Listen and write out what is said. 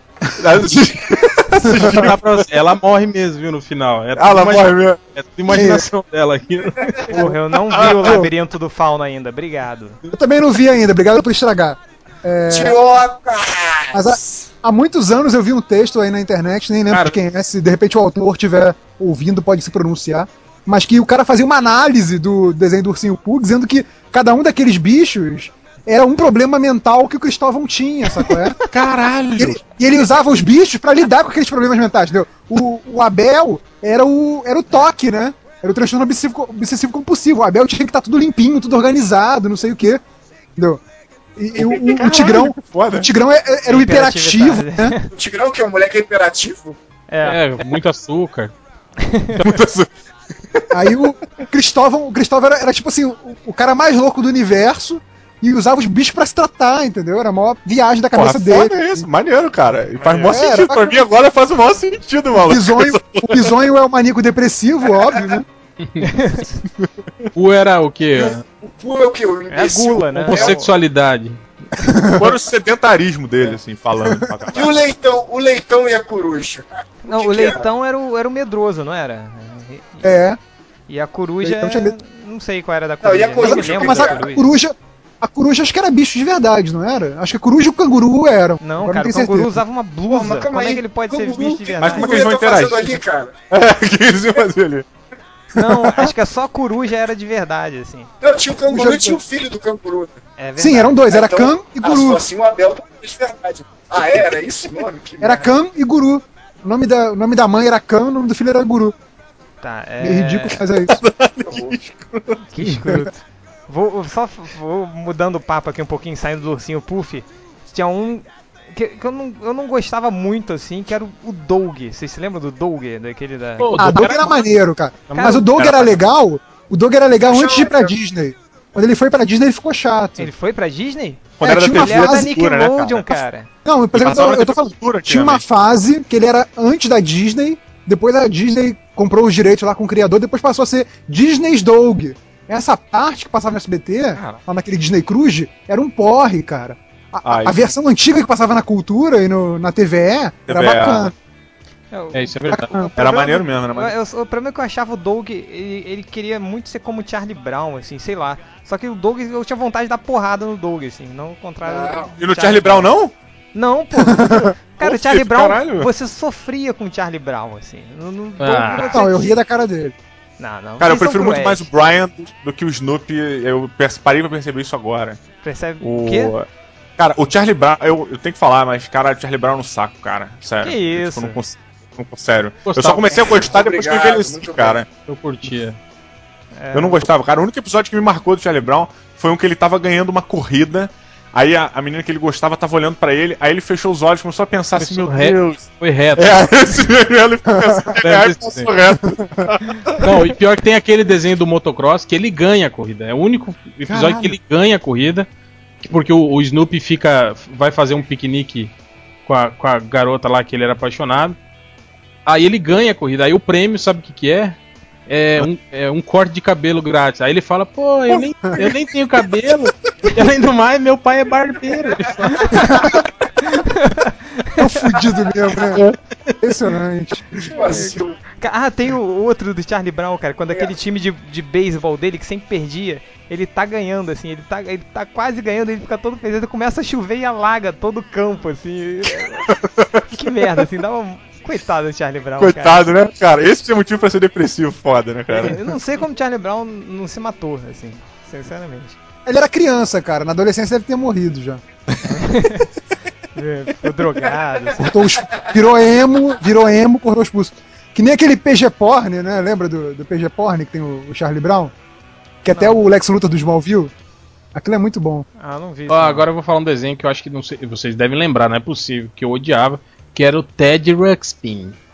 Esse Dá pra você- Ela morre mesmo, viu, no final. É Ah, lá morre mesmo. É tudo imaginação dela aqui. Porra, eu não Ah, vi o Labirinto do Fauno ainda. Obrigado. eu também não vi ainda. Obrigado por estragar. É, Tioca! mas há, há muitos anos eu vi um texto aí na internet, nem lembro Cara. de quem é, se de repente o autor estiver ouvindo, pode se pronunciar. Mas que o cara fazia uma análise do desenho do Ursinho Pooh, dizendo que cada um daqueles bichos era um problema mental que o Cristóvão tinha, sacou? É? E Caralho. ele, e ele usava os bichos pra lidar com aqueles problemas mentais, entendeu? O, o Abel era o, era o toque, né? Era o transtorno obsessivo, obsessivo compulsivo. O Abel tinha que estar tudo limpinho, tudo organizado, não sei o quê. Entendeu? E, e o, o Tigrão, Foda. o Tigrão é- é- era o hiperativo, Hiperatividade. né? O Tigrão, que é um moleque imperativo. É. É, muito açúcar. Aí o Cristóvão, o Cristóvão era, era tipo assim, o, o cara mais louco do universo e usava os bichos pra se tratar, entendeu? Era a maior viagem da cabeça Porra, dele. foda é isso. Maneiro, cara. E faz o maior Maneiro. sentido. Era, Pra mim agora faz o maior sentido, O maluco. Bisonho, o Bisonho é o maníaco depressivo, óbvio, né? Ou era o quê? O Poo é o que? O É a imbecil. gula, né? Homossexualidade. Fora o sedentarismo É. dele, assim, falando. pra E o caralho. leitão? O leitão e a coruja. Não, o que que era? leitão era o, era o medroso, não era? É. E a coruja. Leitão tinha medo. Não sei qual era da Não, coruja. e a coruja? Nem me lembro Mas da a coruja. A coruja acho que era bicho de verdade, não era? Acho que a coruja e o canguru eram. Não, Agora cara, tenho o canguru certeza. usava uma blusa. Pô, mas calma como é aí, que ele pode ser canguru, bicho de verdade? cara. Mas como é O que eles vão eu tô fazendo interagir? ali, cara? O É, que eles iam fazer É, ali? Não, acho que é só a coruja era de verdade, assim. Não, tinha o canguru Puxa, e tinha o filho do canguru. né? É verdade. Sim, eram dois, era um Cam e Então, Ah, se Guru. fosse um Abel, talvez verdade. Ah, era isso o nome? Que Era merda. Cam e Guru. O nome da, o nome da mãe era Cam, o nome do filho era Guru. Tá, é. Meio ridículo, mas é isso. Que escroto. Vou vou só f- vou mudando o papo aqui um pouquinho, saindo do ursinho Puff. Tinha um. Que, que eu, não, eu não gostava muito, assim, que era o, o Doug. Vocês se lembram do Doug? Daquele da. Pô, Ah, do Doug cara- era maneiro, cara. é, Cara, Mas o Doug cara- era legal. O Doug era legal Achava antes de ir pra legal. Disney. Quando ele foi pra Disney, ele ficou chato. Ele foi pra Disney? Quando É, era da tinha uma TV, Ele era da fase cultura, né, Nickelodeon, cara. Não, por exemplo, Passava eu, na eu tô falando. cultura, Tinha uma fase que ele era antes da Disney, depois a Disney comprou os direitos lá com o criador, depois passou a ser Disney's Dog. Essa parte que passava no SBT, lá naquele Disney Cruise, era um porre, cara. A, Ah, a isso. versão antiga que passava na cultura e no- na TVE era TVE. bacana. o- É, isso é verdade. o Ah, Era problema- maneiro mesmo, era maneiro. Eu- eu- o problema é que eu achava o Doug, ele, ele queria muito ser como o Charlie Brown, assim, sei lá. Só que o Doug, eu tinha vontade de dar porrada no Doug, assim, não o contrário. Não. do Ah, E no Charlie Brown, não? Não, pô. Cara, o Pô, Charlie Felipe, Brown, caralho. você sofria com o Charlie Brown, assim. No, no Doug, Ah. você- Não, Então, eu ria da cara dele. Não, não. Cara, eu vocês são prefiro muito cruéis. mais o Brian do que o Snoopy. Eu perce- parei pra perceber isso agora. Percebe o O... quê? Cara, o Charlie Brown, eu, eu tenho que falar, mas, cara, o Charlie Brown é um saco, cara. Sério. Que Eu, tipo, isso? não cons- não cons- sério. eu Gostava. só comecei a gostar depois que eu Obrigado, envelheci, muito cara. Eu curtia. É. Eu não gostava, cara. O único episódio que me marcou do Charlie Brown foi um que ele tava ganhando uma corrida. Aí a, a menina que ele gostava tava olhando pra ele, aí ele fechou os olhos, começou a pensar assim, Começou meu reto. Deus. Foi reto. É, esse ele assim, ficou pensando, ele Deve aí ser. passou reto. Não, e pior que tem aquele desenho do motocross que ele ganha a corrida. É o único episódio que ele ganha a corrida. Porque o, o Snoopy fica. vai fazer um piquenique com a, com a garota lá que ele era apaixonado. Aí ele ganha a corrida. Aí o prêmio, sabe o que, que é? É um, é um corte de cabelo grátis. Aí ele fala, pô, eu nem, eu nem tenho cabelo. E além do mais, meu pai é barbeiro. Ele fala, É um fudido mesmo, né? Impressionante. Vacilo. Ca- Ah, tem o outro do Charlie Brown, cara. Quando aquele time de, de beisebol dele que sempre perdia, ele tá ganhando, assim. Ele tá, ele tá quase ganhando, ele fica todo feliz. Ele começa a chover e alaga todo o campo, assim. que merda, assim. Dá uma. Coitado do Charlie Brown, cara. Coitado, né, cara? Esse é motivo pra ser depressivo, foda, né, cara? Eu não sei como o Charlie Brown não se matou, assim. Sinceramente. Ele era criança, cara. Na adolescência deve ter morrido já. É, Ficou drogado, assim. Cortou os... Virou emo, virou emo, cortou os pulsos. Que nem aquele PG Porn, né? Lembra do, do PG Porn que tem o, o Charlie Brown? Que até o Lex Luthor do Smallville. Aquilo é muito bom. Ah, não vi. isso, Ó, não. agora eu vou falar um desenho que eu acho que não sei- vocês devem lembrar, não é possível, que eu odiava, que era o Ted Ruxpin.